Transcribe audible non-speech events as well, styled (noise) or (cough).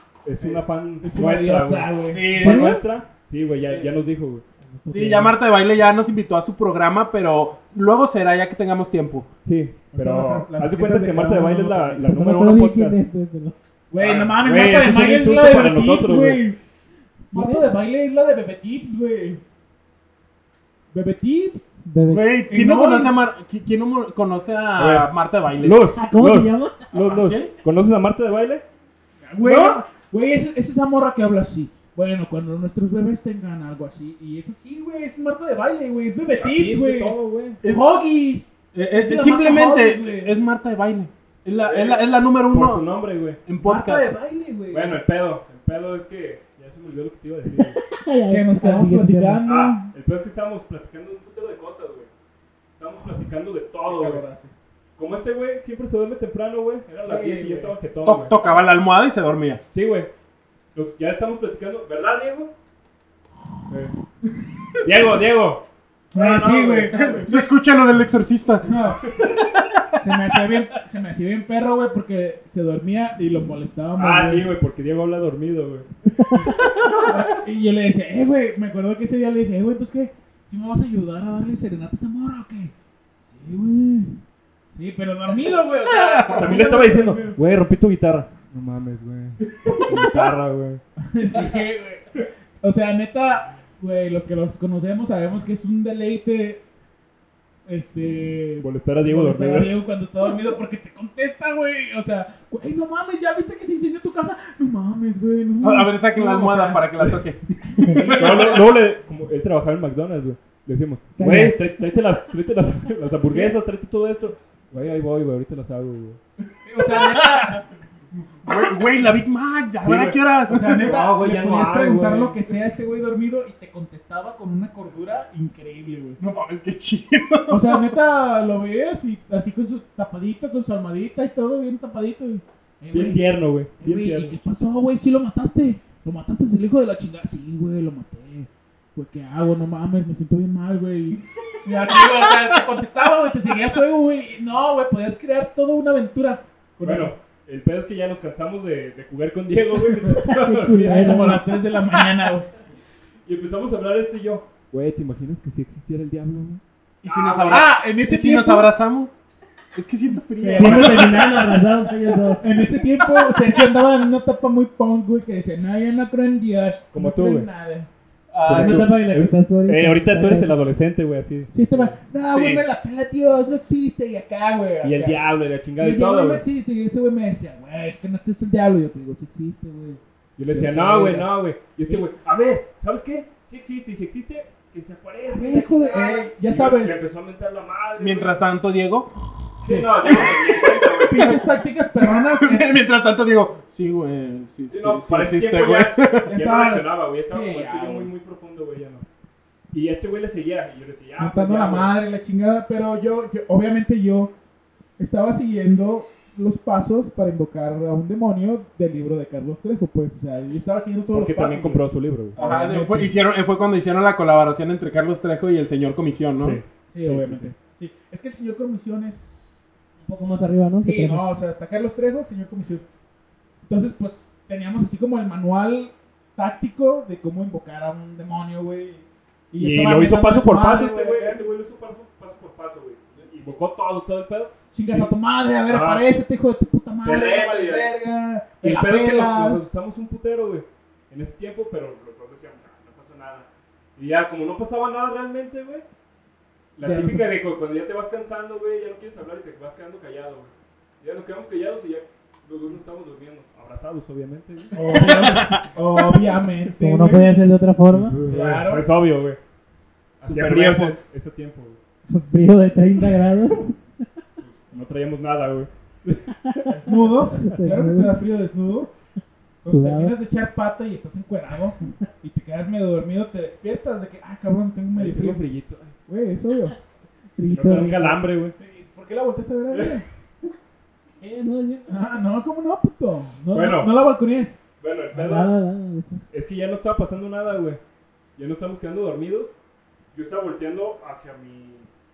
es una fan Es una nuestra, diosa, güey. güey. Sí, ¿Fan nuestra? Sí, güey, ya, Sí. ya nos dijo, güey. sí, ya Marta de baile ya nos invitó a su programa, pero luego será ya que tengamos tiempo. Sí, pero las- las haz de cuenta tarjetas que de Marta de cada Baile es uno, la, porque la Pues no me número acuerdo uno bien quién podcast. es, pues, pero- Güey, no Ah, mames, Güey, Marta eso de es un baile es insulto la de para Bebe Kids, nosotros, güey. güey. Marta de baile es la de Bebe Tips, güey. Bebe Tips. Bebé. Güey, ¿quién Y no, no, conoce y- a, Mar- qui- quién no mo- conoce a A ver. Marta de baile? Luz, Ah, ¿Cómo Luz, se llama? Luz, ¿A Luz, quién? ¿conoces a Marta de Baile? Güey, ¿No? güey, es, es esa morra que habla así. Bueno, cuando nuestros bebés tengan algo así. Y es así, güey, es Marta de baile, güey. Es Bebe Tips, güey. Es- Hoggies. Eh, es- Es la simplemente Marta Hall, güey. es Marta de baile. Es la, es la- es la número Por su uno nombre, güey. en Marta de podcast. baile, güey. Bueno, el pedo, el pedo es que ya se me olvidó lo que te iba a decir. güey. Ay, ay, que nos al quedamos siguiente tema. platicando. ah, el pedo es que estábamos platicando un putero de cosas, güey. Estábamos platicando de todo, Qué güey. calorazo. Como este güey siempre se duerme temprano, güey. Eran las Sí, 10 y ya güey. Oh. estaba jetón, To- güey. tocaba la almohada y se dormía. Sí, güey. Lo- Ya estamos platicando, ¿verdad, Diego? (laughs) Diego, Diego. Ah, No, sí, no, güey. (laughs) Se escucha lo del exorcista. No. Se me hacía bien, se me hacía bien perro, güey, porque se dormía y lo molestábamos. (laughs) Ah, sí, güey, porque Diego habla dormido, güey. Y yo le decía, eh, güey, me acuerdo que ese día le dije, eh, güey, ¿entonces qué? ¿Sí me vas a ayudar a darle serenata a esa morra o qué? Sí, güey. Sí, pero dormido, güey, o (laughs) sea. También le estaba diciendo, güey, rompí tu guitarra. No mames, güey. Tu (laughs) guitarra, güey. (laughs) Sí, güey. O sea, neta, güey, los que los conocemos sabemos que es un deleite. Este. Molestar a Diego molestar a dormido. Diego cuando está dormido porque te contesta, güey. O sea, güey, no mames, ya viste que se incendió tu casa. No mames, güey, no. A ver, saquen la No, o almohada sea, para que la toque. No, no, luego le, como él trabajaba en McDonald's, güey. Le decimos, güey, trá- tráete, las, tráete las, (laughs) las hamburguesas, tráete todo esto. Güey, ahí voy, güey, ahorita las hago, güey. O sea, neta, Güey, Güey, la Big Mac, ya verá güey. qué horas. o sea, neta, No, güey, le ya no podías hay, preguntar güey. lo que sea a este güey dormido y te contestaba con una cordura increíble, güey. No mames, qué chido. O sea, neta, lo ves y así con su tapadito, con su almadita y todo bien tapadito. güey. Eh, Bien güey, tierno, güey. Eh, Bien güey, ¿y tierno. qué pasó, güey? Sí lo mataste. Lo mataste, es el hijo de la chingada. Sí, güey, lo maté. Güey, ¿qué hago? No mames, me siento bien mal, güey. Y así, güey, o sea, te contestaba, güey, te seguía el juego, güey. No, güey, podías crear toda una aventura. con Bueno, eso. el pedo es que ya nos cansamos de, de jugar con Diego, (laughs) güey. (laughs) Era como a las 3 de la mañana, güey. y empezamos a hablar este y yo. Güey, ¿te imaginas que si existiera el diablo, güey? ¿Y si nos, abra- Ah, en ese ¿Y si tiempo, nos abrazamos? Es que siento frío. Siempre terminaban abrazados ellos dos. en ese tiempo, Sergio andaba en una etapa muy punk, güey, que decía, no, yo no creo en Dios. Como no tú, creo en güey. nada". Ah, Ay, no te pagues la que estás tú ahorita. Eh, ahorita tú eres el adolescente, güey, así. Sí, este va, no, güey, Sí. me la pela Dios, no existe, y acá, güey. Y el acá. diablo y la chingada Y y el diablo todo, no güey. existe. Y ese güey me decía, güey, es que no existe el diablo. Y yo te digo, sí existe, güey. Yo le decía, Sí, no, güey, güey. no, güey. Y este güey, a ver, ¿sabes qué? Si existe, y si existe, que se aparezca. A ver, hijo de- eh, ya Y sabes. Le empezó a mentar la madre. Mientras tanto, Diego. (laughs) güey. Sí, no, Diego, Pinches tácticas perronas. eh, Mientras tanto, Diego. Sí, güey. Sí, sí, Sí, no, sí para ese existe, tiempo güey. ya, ya, no estaba- reaccionaba, güey. Estaba Sí, como en ya, sueño muy, güey. muy profundo, güey, ya no. Y este güey le seguía, y yo le decía, ah, pues Matando ya, la güey. madre, la chingada. Pero yo, yo- obviamente, yo estaba siguiendo los pasos para invocar a un demonio del libro de Carlos Trejo, pues. O sea, yo estaba siguiendo todos Porque los pasos. también compró su libro, güey. Ajá, eh, fue, hicieron, eh, fue cuando hicieron la colaboración entre Carlos Trejo y el señor Comisión, ¿no? Sí. güey. Sí, obviamente. Sí. Es que el señor Comisión es. Un poco más arriba, ¿no? Sí, Que no, o sea, está Carlos Trejo, señor comisión. Entonces, pues, teníamos así como el manual táctico de cómo invocar a un demonio, güey. yo Y estaba lo hizo metiéndole paso su por madre, paso este güey. acá. Este güey lo hizo paso, paso por invocó todo, todo el pedo. Chingas a tu madre, a ver, Ah. aparece, hijo de tu puta madre. Pelea, vale ya. verga. Y me el la pedo es que nos, pelas. nos asustamos un putero, güey. En ese tiempo, pero los dos decíamos, "Ah, no pasó nada. Y ya, como no pasaba nada realmente, güey. La Ya, típica de cu- cuando ya te vas cansando, güey, ya no quieres hablar y te vas quedando callado, güey. Ya nos quedamos callados y ya los dos nos estamos durmiendo. Abrazados, obviamente, (laughs) güey. Obvia- Obviamente. Como no güey. podía ser de otra forma. Claro. Es obvio, güey. Hacía Super frío viejos. ese- ese tiempo, güey. Frío de 30 grados. No traíamos nada, güey. Desnudos. (laughs) Claro que te da frío desnudo. Cuando Sudado. terminas de echar pata y estás encuerado y te quedas medio dormido, te despiertas de que, ah, cabrón, tengo medio frío. frillito. Güey, es obvio. No Frito. te da un calambre, güey. Eh, ¿Por qué la volteaste a ver a ella? Eh, no, ya. Ah, no, ¿cómo no, puto? No, Bueno. no la balconíes. Bueno, el Ah, pedo. va, va, va. Es que ya no estaba pasando nada, güey. Ya no estamos quedando dormidos. Yo estaba volteando hacia mi